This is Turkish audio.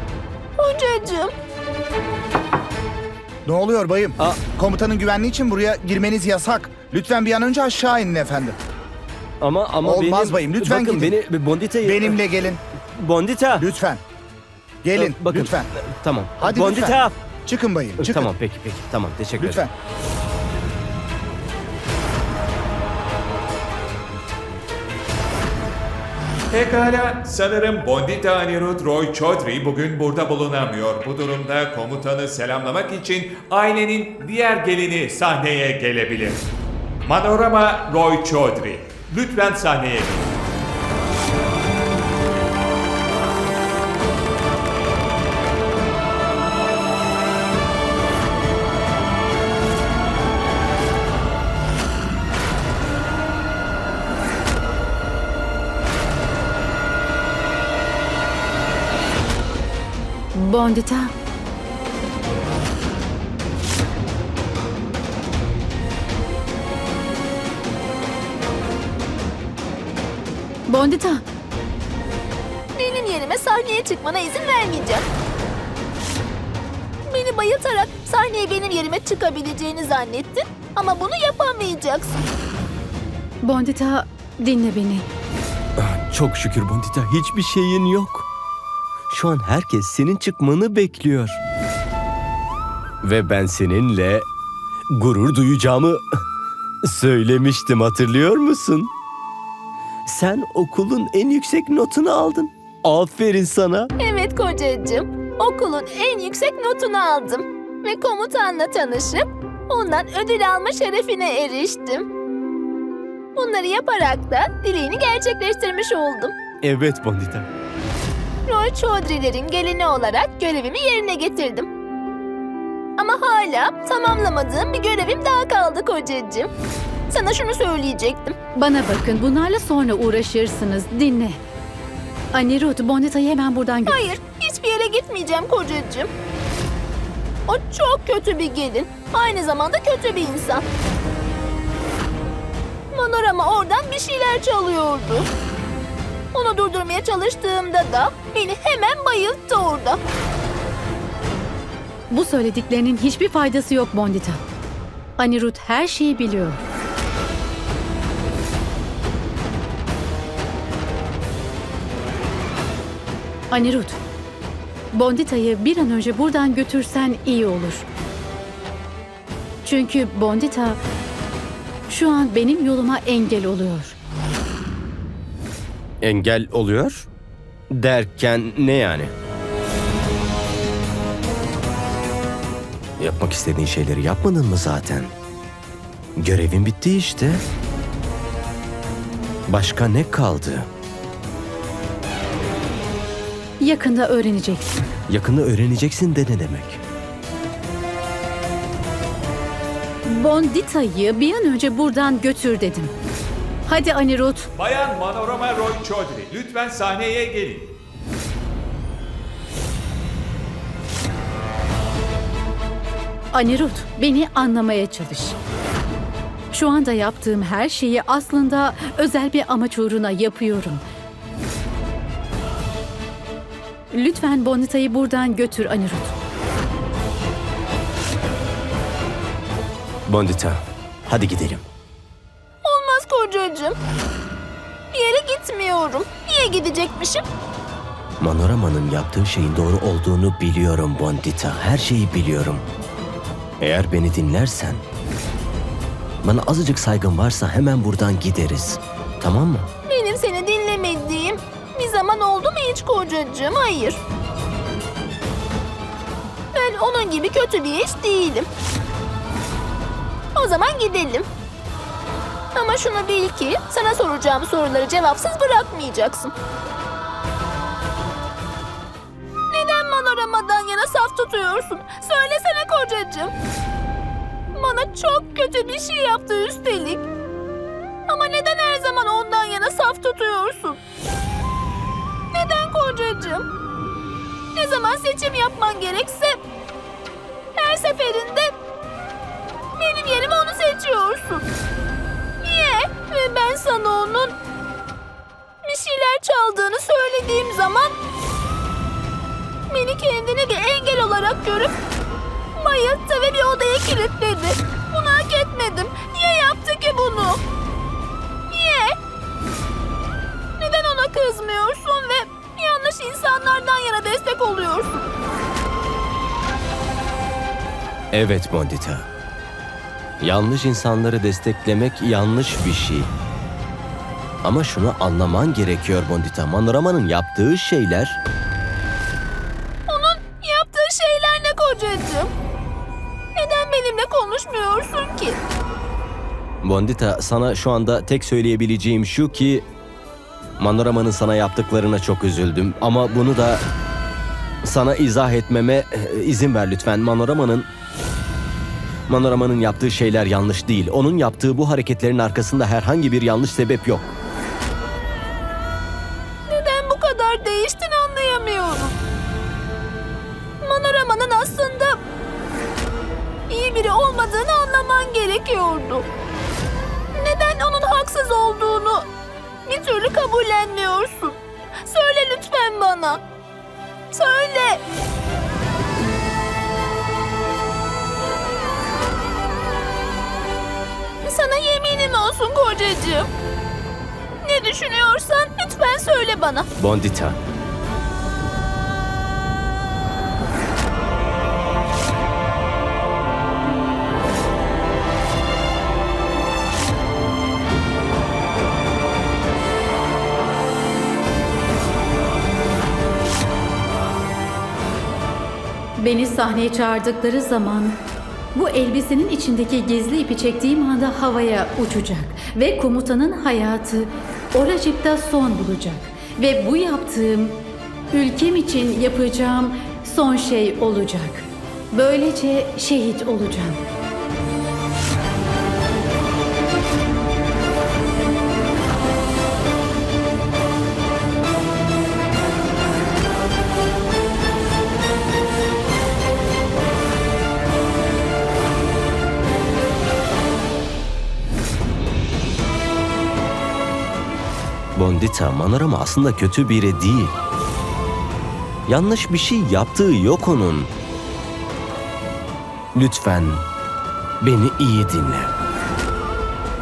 Kocacığım. Ne oluyor bayım? Aa. Komutanın güvenliği için buraya girmeniz yasak. Lütfen bir an önce aşağı inin efendim. Ama ama Olmaz benim... bayım, lütfen bakın gidin. beni Bondita'yı... Benimle gelin. Bondita. Lütfen. Gelin Bakın, lütfen. Tamam. Hadi Bondita. lütfen. Çıkın bayım. Çıkın. Tamam peki peki. Tamam teşekkür Lütfen. Pekala, sanırım Bondita Anirudh Roy Chaudhry bugün burada bulunamıyor. Bu durumda komutanı selamlamak için ailenin diğer gelini sahneye gelebilir. Manorama Roy Chaudhry, lütfen sahneye gelin. Bondita. Bondita. Benim yerime sahneye çıkmana izin vermeyeceğim. Beni bayıltarak sahneye benim yerime çıkabileceğini zannettin. Ama bunu yapamayacaksın. Bondita dinle beni. Çok şükür Bondita hiçbir şeyin yok. Şu an herkes senin çıkmanı bekliyor. Ve ben seninle gurur duyacağımı söylemiştim hatırlıyor musun? Sen okulun en yüksek notunu aldın. Aferin sana. Evet kocacığım. Okulun en yüksek notunu aldım. Ve komutanla tanışıp ondan ödül alma şerefine eriştim. Bunları yaparak da dileğini gerçekleştirmiş oldum. Evet Bondita. Roy Chaudhry'lerin gelini olarak görevimi yerine getirdim. Ama hala tamamlamadığım bir görevim daha kaldı kocacığım. Sana şunu söyleyecektim. Bana bakın bunlarla sonra uğraşırsınız. Dinle. Anirudh, Bondita'yı hemen buradan gö- Hayır, hiçbir yere gitmeyeceğim kocacığım. O çok kötü bir gelin. Aynı zamanda kötü bir insan. Manorama oradan bir şeyler çalıyordu. Onu durdurmaya çalıştığımda da beni hemen bayılttı orada. Bu söylediklerinin hiçbir faydası yok Bondita. Anirudh her şeyi biliyor. Anirudh, Bondita'yı bir an önce buradan götürsen iyi olur. Çünkü Bondita şu an benim yoluma engel oluyor. Engel oluyor. Derken ne yani? Yapmak istediğin şeyleri yapmadın mı zaten? Görevin bitti işte. Başka ne kaldı? Yakında öğreneceksin. Yakında öğreneceksin de ne demek? Bondita'yı bir an önce buradan götür dedim. Hadi Anirudh. Bayan Manorama Roy Chaudhry, lütfen sahneye gelin. Anirudh, beni anlamaya çalış. Şu anda yaptığım her şeyi aslında özel bir amaç uğruna yapıyorum. Lütfen Bonita'yı buradan götür Anirudh. Bondita, hadi gidelim. Olmaz kocacığım. Bir yere gitmiyorum. Niye gidecekmişim? Manorama'nın yaptığı şeyin doğru olduğunu biliyorum Bondita. Her şeyi biliyorum. Eğer beni dinlersen, bana azıcık saygın varsa hemen buradan gideriz. Tamam mı? Benim seni dinlemediğim bir zaman oldu mu hiç kocacığım? Hayır. Ben onun gibi kötü bir eş değilim. O zaman gidelim. Ama şunu bil ki sana soracağım soruları cevapsız bırakmayacaksın. Neden Manorama'dan yana saf tutuyorsun? Söylesene kocacığım. Bana çok kötü bir şey yaptı üstelik. Ama neden her zaman ondan yana saf tutuyorsun? Neden kocacığım? Ne zaman seçim yapman gerekse her seferinde benim yerime onu seçiyorsun. Ve ben sana onun bir şeyler çaldığını söylediğim zaman Beni kendine bir engel olarak görüp bayılttı ve bir odaya kilitledi. Bunu hak etmedim. Niye yaptı ki bunu? Niye? Neden ona kızmıyorsun ve yanlış insanlardan yana destek oluyorsun? Evet Bondita. Yanlış insanları desteklemek yanlış bir şey. Ama şunu anlaman gerekiyor Bondita. Manorama'nın yaptığı şeyler Onun yaptığı şeyler ne kocacığım? Neden benimle konuşmuyorsun ki? Bondita sana şu anda tek söyleyebileceğim şu ki Manorama'nın sana yaptıklarına çok üzüldüm ama bunu da sana izah etmeme e, izin ver lütfen. Manorama'nın Manorama'nın yaptığı şeyler yanlış değil. Onun yaptığı bu hareketlerin arkasında herhangi bir yanlış sebep yok. Kocacığım. Ne düşünüyorsan lütfen söyle bana. Bondita. Beni sahneye çağırdıkları zaman bu elbisenin içindeki gizli ipi çektiğim anda havaya uçacak ve komutanın hayatı oracıkta son bulacak ve bu yaptığım ülkem için yapacağım son şey olacak. Böylece şehit olacağım. Bondita, Manorama aslında kötü biri değil. Yanlış bir şey yaptığı yok onun. Lütfen beni iyi dinle.